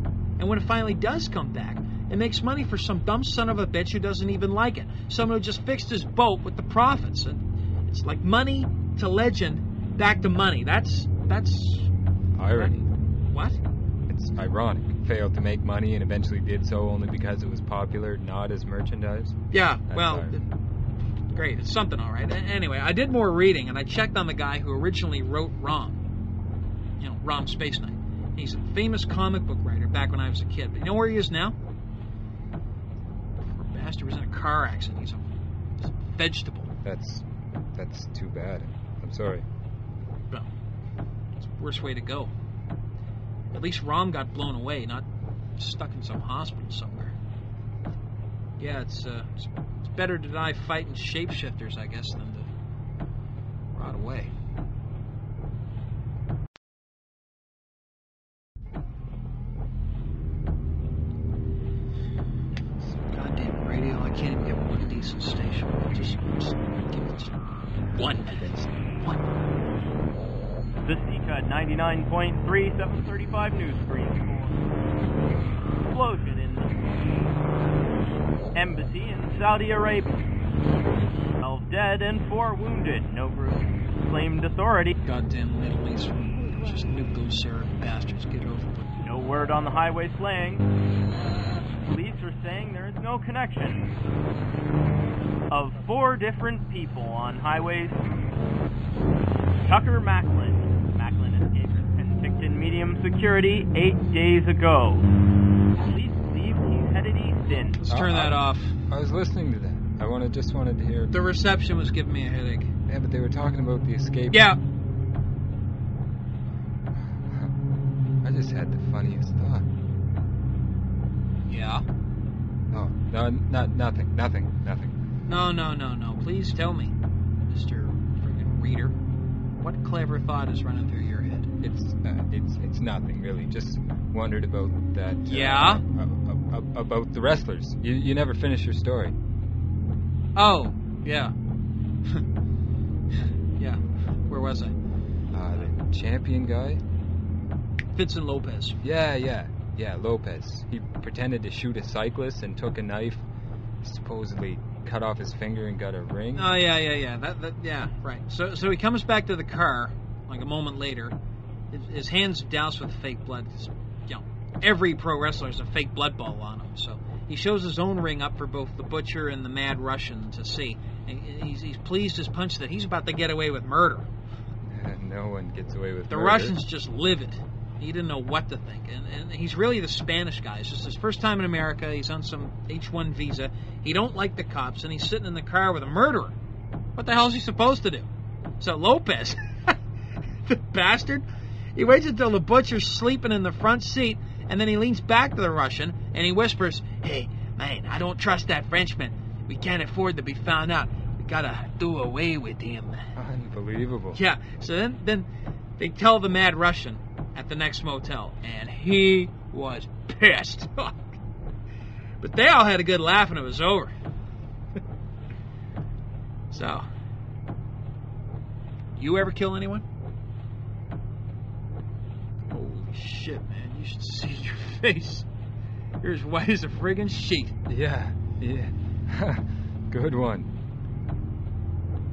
And when it finally does come back, it makes money for some dumb son of a bitch who doesn't even like it. Someone who just fixed his boat with the profits. And it's like money to legend back to money. That's, that's, Irony. what? It's ironic. Failed to make money and eventually did so only because it was popular, not as merchandise. Yeah, That's well, irony. it- great. It's something, all right. A- Anyway, I did more reading and I checked on the guy who originally wrote Rom. You know, Rom Space Knight. He's a famous comic book writer back when I was a kid. But you know where he is now? Poor bastard was in a car accident. He's a, he's a vegetable. That's that's too bad. I'm sorry. Well, it's the worst way to go. At least Rom got blown away, not stuck in some hospital somewhere. Yeah, it's uh, it's, it's better to die fighting shapeshifters, I guess, than to rot away. Goddamn radio! I can't even get one decent station. Just, just give it one. America 99.3 735 news screen. Explosion in the embassy in Saudi Arabia. 12 dead and 4 wounded. No group claimed authority. Goddamn Middle East. Just nuke those Arab bastards. Get over it. No word on the highway slang. Police are saying there is no connection of four different people on highways. Tucker Macklin. Macklin escaped Penticton medium security eight days ago. Police believe he's headed east in. Let's turn that off. I was listening to that. I wanted just wanted to hear. The reception was giving me a headache. Yeah, but they were talking about the escape. Yeah. I just had the funniest thought. Yeah. Oh, no, not nothing, nothing, nothing. No, no, no, no. Please tell me, Mr. Friggin' Reader, what clever thought is running through your head? It's uh, it's it's nothing really. Just wondered about that. uh, Yeah? ab- ab- about the wrestlers. You you never finish your story. Oh, yeah. yeah. Where was I? Uh, the champion guy. Vincent Lopez. Yeah, yeah, yeah. Lopez. He pretended to shoot a cyclist and took a knife. Supposedly cut off his finger and got a ring. Oh yeah, yeah, yeah. That, that, yeah, right. So, so he comes back to the car like a moment later. His, his hands doused with fake blood. 'cause, you know, every pro wrestler has a fake blood ball on him. So he shows his own ring up for both the butcher and the mad Russian to see. And he's, he's pleased as punch that he's about to get away with murder. no one gets away with The murder. Russian's just livid. He didn't know what to think. And, and he's really the Spanish guy. It's just his first time in America. He's on some H-1 visa. He don't like the cops, and he's sitting in the car with a murderer. What the hell is he supposed to do? So Lopez, the bastard, he waits until the butcher's sleeping in the front seat, and then he leans back to the Russian, and he whispers, Hey, man, I don't trust that Frenchman. We can't afford to be found out. We gotta do away with him. Unbelievable. Yeah. So then, then they tell the mad Russian at the next motel, and he was pissed. but they all had a good laugh, and it was over. so, you ever kill anyone? Holy shit, man! You should see your face. You're as white as a friggin' sheet. Yeah. Yeah. Good one.